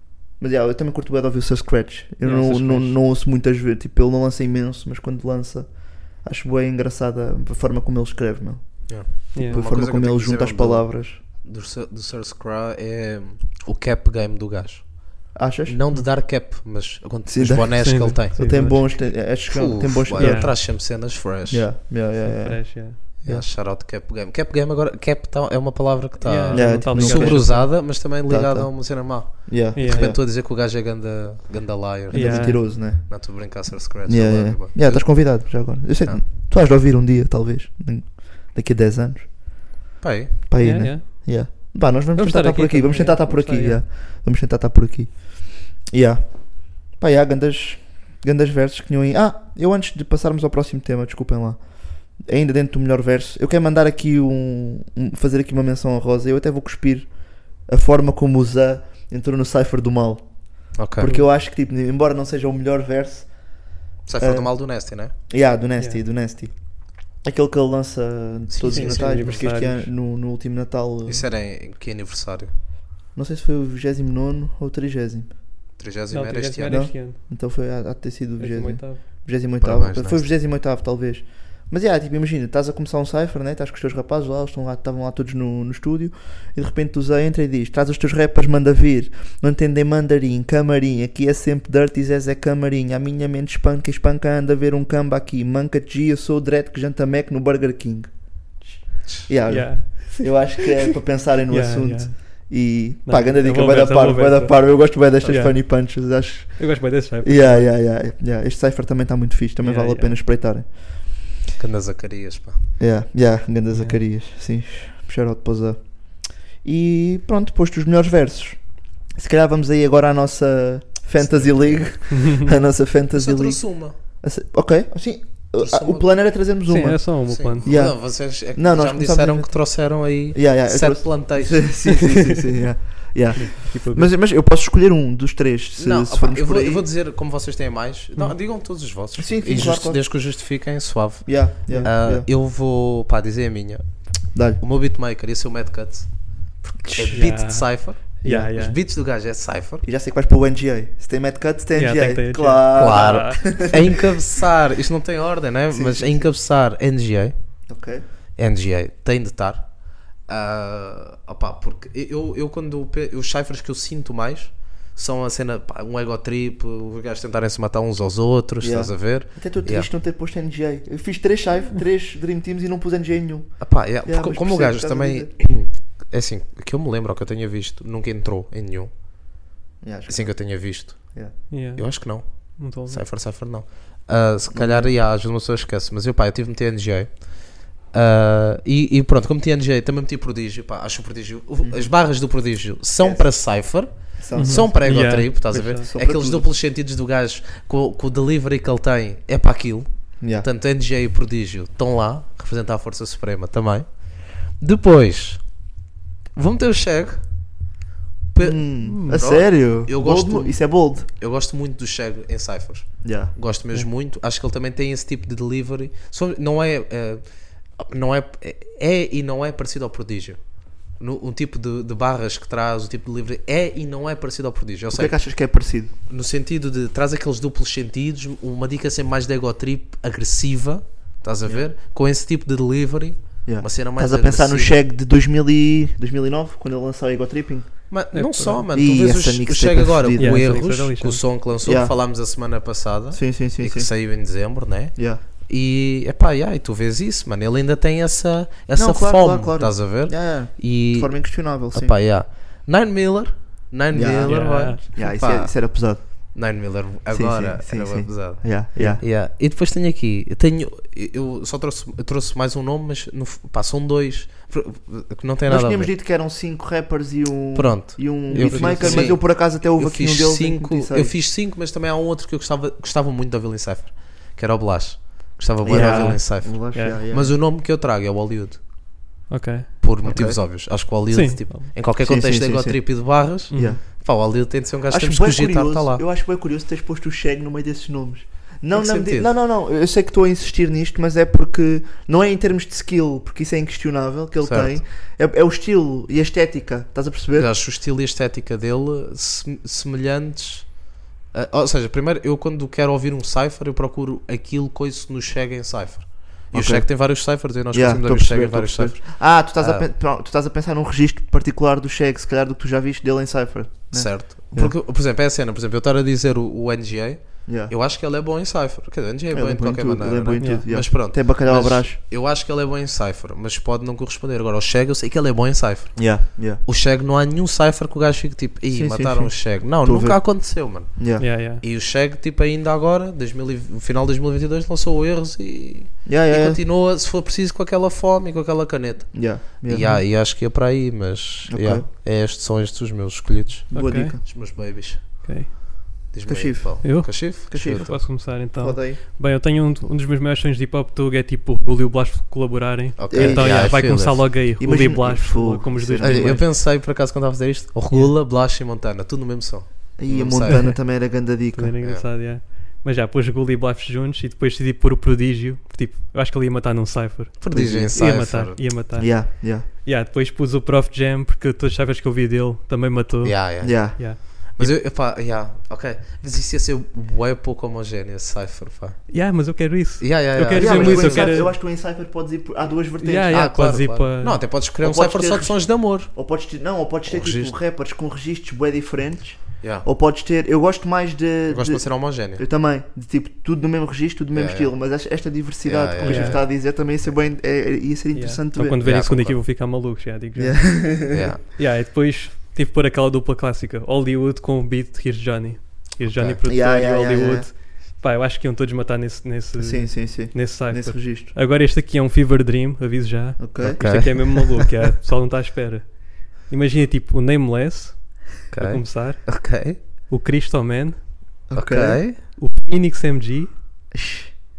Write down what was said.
mas yeah, eu também curto bem de ouvir o Sir Scratch. Eu Yeah, não, Sir não, Scratch. não ouço muitas vezes. Tipo, ele não lança imenso, mas quando lança, acho bem engraçada a forma como ele escreve, meu. Yeah. Tipo, a Uma forma coisa que como eu tenho ele que dizer junta é as do- palavras. Do, Sir- do Sir Scra é o cap game do gajo. Achas? Não de dar cap, mas quanto Sim, os dá- bonés sim, que ele dá- tem. Ele tem mas- bons. Tem, é, é chegão, Uf, tem bons. bué, Yeah. Ele traz sempre cenas fresh. Yeah, yeah, yeah, yeah, yeah. Fresh, yeah. Yeah, shout out Cap Game. Cap Game agora cap tá- é uma palavra que está Yeah, Yeah, não tipo, tá não ligado. quero- sobreusada, mas também ligada tá. a uma cena má. Yeah, De Yeah. repente estou a dizer que o gajo é ganda, ganda liar. Ele é Yeah. mentiroso, né? Não estou a brincar, Sir Scratch. tá I Yeah, love yeah. you, boy. yeah, estás convidado já agora. Eu sei que Não. tu vais de ouvir um dia, talvez. Daqui a 10 anos. Pai, Para aí, Yeah, né? yeah. Yeah. Bah, nós vamos, Vamos estar tentar estar por aqui aqui, vamos também, tentar yeah. estar por Vamos aqui, estar, yeah. vamos tentar estar por aqui. Yeah. Pá, yeah, grandes, grandes versos que tinham aí. Ah, eu antes de passarmos ao próximo tema, desculpem lá. Ainda dentro do melhor verso, eu quero mandar aqui um. um- fazer aqui uma menção a Rosa. Eu até vou cuspir a forma como o Zé entrou no Cypher do Mal. ok. Porque eu acho que, tipo, embora não seja o melhor verso, Sai fora eh, do mal do Nasty, né? Yeah, do Nasty, Yeah. do Nasty. Aquele que ele lança todos sim, os sim, natais, porque este aniversários. ano, no, no último Natal, Isso era em, em que aniversário? não sei se foi o 29 ou o 30. 30 Não, era este tiveste ano. ano. este ano. Então foi, há, há de ter sido o 28. 28º. 28. Parabéns, foi o Nesta. 28 talvez. Mas é, tipo, imagina, estás a começar um cipher, né? estás com os teus rapazes lá, eles estão lá- estavam lá, todos no, no estúdio, e de repente o Zé entra e diz: traz os teus rappers, manda vir, não entendem mandarim, camarim, aqui é sempre dirty, Zé é camarim, a minha mente espanca, espanca, anda a ver um camba aqui, manca de G, eu sou o dread que janta Mac no Burger King. Yeah, Yeah. Eu acho que é para pensarem no Yeah, assunto. yeah. E Não, pá, grande é dica, bom vai dar verso, é bom par, vai dar verso. par. Eu gosto bem destas Yeah. funny punches, acho. Eu gosto bem desse shape. Yeah, yeah, yeah, yeah. Este cipher também está muito fixe, também Yeah, vale yeah. a pena espreitarem. Ganda Zacarias, pá. Yeah, yeah, ganda Yeah. Zacarias, sim, puxar ao depois E pronto, posto os melhores versos. Se calhar vamos aí agora à nossa Fantasy League. a nossa Fantasy Só League. trouxe uma. A se- Ok, assim, Trouxe ah, o uma. plano era trazermos Sim, uma. é só o meu Sim. plano. Yeah. Não, vocês é que Não, nós já me começámos a disseram inventar. que trouxeram aí Yeah, yeah, eu sete trouxe- plantéis. sim, sim, sim, sim, yeah, yeah. tipo, Mas, mas eu posso escolher um dos três, se, não, se opá, formos eu, por vou, aí. Hum. eu vou dizer como vocês têm mais. Não, digam todos os vossos. E Sim, sim, claro, justi- claro. Desde que o justifiquem, suave. Yeah, yeah, Ah, yeah. Eu vou pá, dizer a minha. Dá-lhe. O meu beatmaker ia ser o Mad Cut. Porque é beat Yeah. de Cypher. Yeah, Os yeah. beats do gajo é Cypher. E já sei que vais para o NGA. Se tem Mad Cut, se tem Yeah, NGA. tem que ter NGA. Claro. Claro. A encabeçar, isto não tem ordem, né? Sim, Mas sim, a encabeçar NGA, Ok. NGA tem de estar. Ah, opá, porque eu, eu quando eu pe- os ciphers que eu sinto mais são a cena, pá, um ego trip, os gajos tentarem se matar uns aos outros, Yeah. estás a ver? Até estou triste Yeah. não ter posto NGA. Eu fiz 3 Shive, 3 Dream Teams e não pus NGA nenhum. Ah pá, yeah, Yeah, porque mas como o gajo percebo o que também. estás É assim, que eu me lembro, ou que eu tenha visto, nunca entrou em nenhum. Yeah, acho que- Assim que eu tenha visto. Uhum. Yeah, Eu acho que não. não estou a ver. Cypher, Cypher não. Ah, se calhar, yeah, às vezes uma pessoa esquece. Mas eu, pá, eu tive meter NGA. Ah, e, e pronto, como meti NGA, também meti prodígio. Pá, acho o prodígio. o- As barras do prodígio são Uhum. Yes. para Cypher, São- são para Ego Yeah. Trip, estás a ver? Pois é. São para Aqueles tudo. duplos sentidos do gajo com, com o delivery que ele tem é para aquilo. Yeah. Portanto, NGA e Prodígio estão lá, representar a Força Suprema também. Depois, vou meter o Chego. Pe- Hum, Bro, a sério? eu Bold gosto- mo- Isso é bold. Eu gosto muito do Chego em Cyphers. Yeah. Gosto mesmo muito. Acho que ele também tem esse tipo de delivery. Só- Não é. eh, não é, é e não é parecido ao Prodígio. No, o tipo de, de barras que traz, o tipo de delivery é e não é parecido ao Prodígio. Eu O que sei, é que achas que é parecido? no sentido de traz aqueles duplos sentidos, uma dica sempre mais de ego trip agressiva, estás a ver? Com esse tipo de delivery, Yeah. uma cena mais Estás a pensar no agressiva. Shag de 2000 e- 2009, quando ele lançou o Ego Tripping? Mas É, não pá. só, mano, Ih, tu vês essa os- o mixtape Chega é agora, o fodida. Yeah, essa mixtape é Erros, lixada. com o som que lançou, Yeah. que falámos a semana passada Sim, sim, sim. e que sim. saiu em dezembro, né? Yeah. E epá, yeah, e tu vês isso, mano, ele ainda tem essa, essa Não, claro, fome, claro, claro. estás a ver? Yeah, yeah. E De forma inquestionável, sim. epá, yeah. Nine Miller, Nine Yeah. Miller, Yeah. vai. Yeah, isso, Epá, é- isso era pesado. Nine Miller agora sim, era sim, bué sim. pesado. Yeah, yeah. Yeah. E depois tenho aqui, eu tenho, eu só trouxe, eu trouxe mais um nome, mas no, f- pá, são dois pr- que não tem Nós nada a tínhamos ver. dito que eram 5 rappers e um, Pronto. e um Eu beatmaker, fiz- mas sim. eu por acaso até houve Eu aqui um fiz, deles. em que cinco, meti eu seis. fiz cinco, mas também há um outro que eu gostava, gostava muito da Villain Cipher, que era o Blas. Gostava muito Yeah. da Villain Cipher. Eu Yeah. acho, yeah, yeah. Mas o nome que eu trago é o Hollywood, Ok. por motivos óbvios. Acho que o Hollywood, Sim. tipo, em qualquer Sim, contexto sim, de sim, ego sim. trip e de barras, Yeah. Uhum. pá, o Hollywood tem de ser um gajo que Acho temos que bué cogitar, está curioso- lá. Eu acho bem curioso teres posto o Cheg no meio desses nomes. Não, que não, me di- sentido? não, não, não, eu sei que estou a insistir nisto, mas é porque não é em termos de skill, porque isso é inquestionável que ele Certo. tem, é, é o estilo e a estética, estás a perceber? Eu acho o estilo e a estética dele sem- semelhantes. a- ou seja, primeiro, eu quando quero ouvir um cipher, eu procuro aquilo que isso nos chega em cipher. E o Ok. Chega tem vários ciphers e nós conseguimos Yeah, estou a ouvir o Chega perceber, em vários estou a ciphers. perceber. Ah, tu estás, Ah. A, pen- pronto, tu estás a pensar num registro particular do Cheg, se calhar do que tu já viste dele em Cypher. né? Certo? Yeah. Porque, por exemplo, é a cena, por exemplo, eu estar a dizer o, o NGA, Yeah. eu acho que ele é bom em cipher. Quer dizer, o NGA é Ele bom é de bom em qualquer tudo, ele maneira. é bom em né? tudo. Yeah. yeah. Mas pronto, Até bacalhau Mas- abraço. eu acho que ele é bom em cipher, mas pode não corresponder. Agora, o Chega, eu sei que ele é bom em cipher. Yeah, yeah, O Chega, não há nenhum cipher que o gajo fique tipo, Sim, ih, sim, mataram sim. o Chega. Não, Estou a nunca ver. aconteceu, mano. yeah. Yeah, yeah. E o Cheg, tipo, ainda agora, 2000 e- no final de 2022, lançou o Erros e, Yeah, e yeah, yeah. continua, se for preciso, com aquela fome e com aquela caneta. Yeah, yeah. E, há- e acho que é para aí, mas Ok. yeah, é estes, são estes os meus escolhidos. Boa Ok. dica. Os meus babies. Ok. Diz-me Cachifo. aí, Paulo. Eu? Cachifo? Cachifo. Eu Chuta. posso começar então. Roda aí. Bem, eu tenho um, um dos meus maiores sonhos de hip hop tug é tipo o Gulli e o Blas colaborarem. Ok. Então Yeah, yeah, I vai feel começar it. logo aí. Gulli e Imagina- Blas Fogo. como os dois Olha, Olha, eu primeiros. pensei, por acaso, quando estava a fazer isto, Regula, Blas e Montana, tudo no mesmo som. Aí a Não sei. Montana também era ganda dica. Também era engraçado, yeah. Mas já, pôs Gulli e Blas juntos e depois decidi pôr o Prodígio. Tipo, eu acho que ele ia matar num Cypher. Prodígio em Ia matar, Cypher. ia matar. Yeah. Yeah, yeah, depois pus o Prof Jam porque todas as chaves que eu vi dele também matou. Yeah, yeah. yeah. Yeah. Mas Tipo eu, pá, yeah, ok. Mas isso ia ser bué pouco homogéneo, esse Cypher, pá. Yeah, mas eu quero isso. Yeah, yeah, Eu quero yeah. ah, dizer Yeah, mas muito, tu em eu quero- Cypher- eu acho que tu em Cypher podes ir por- há duas vertentes. Yeah, yeah, podes ir para- Não, até podes criar Ou um podes cipher ter só de regi- sons de amor. Ou podes ter, não, ou podes ter Ou tipo, registro. rappers com registros bem diferentes. Ou podes ter. Eu gosto mais de. Eu gosto de de- uma cena homogénea. eu também, de tipo, tudo no mesmo registro, tudo no mesmo Yeah, estilo, mas acho- esta diversidade Yeah, que o Cachifo yeah, está a dizer também ia ser, bem, é- é- ia ser Yeah. interessante Então ver. quando verem Yeah, a segunda concordo. equipa vou ficar maluco, já digo já. Yeah. Yeah. Yeah, e depois tive que pôr aquela dupla clássica, Hollywood com o beat Here's Johnny. Here's Johnny Ok. produtor Yeah, e yeah, yeah, Hollywood. Pá, eu acho que iam todos matar nesse, nesse, Sim, sim, sim. nesse Nesse cypher. registro. Agora este aqui é um Fever Dream, aviso já. Ok. Ok. Isto aqui é mesmo maluco, yeah, o pessoal não está à espera. Imagina tipo o Nameless, Tá para Ok. começar, Ok. o Crystal Man, Ok. Ok. o Phoenix MG,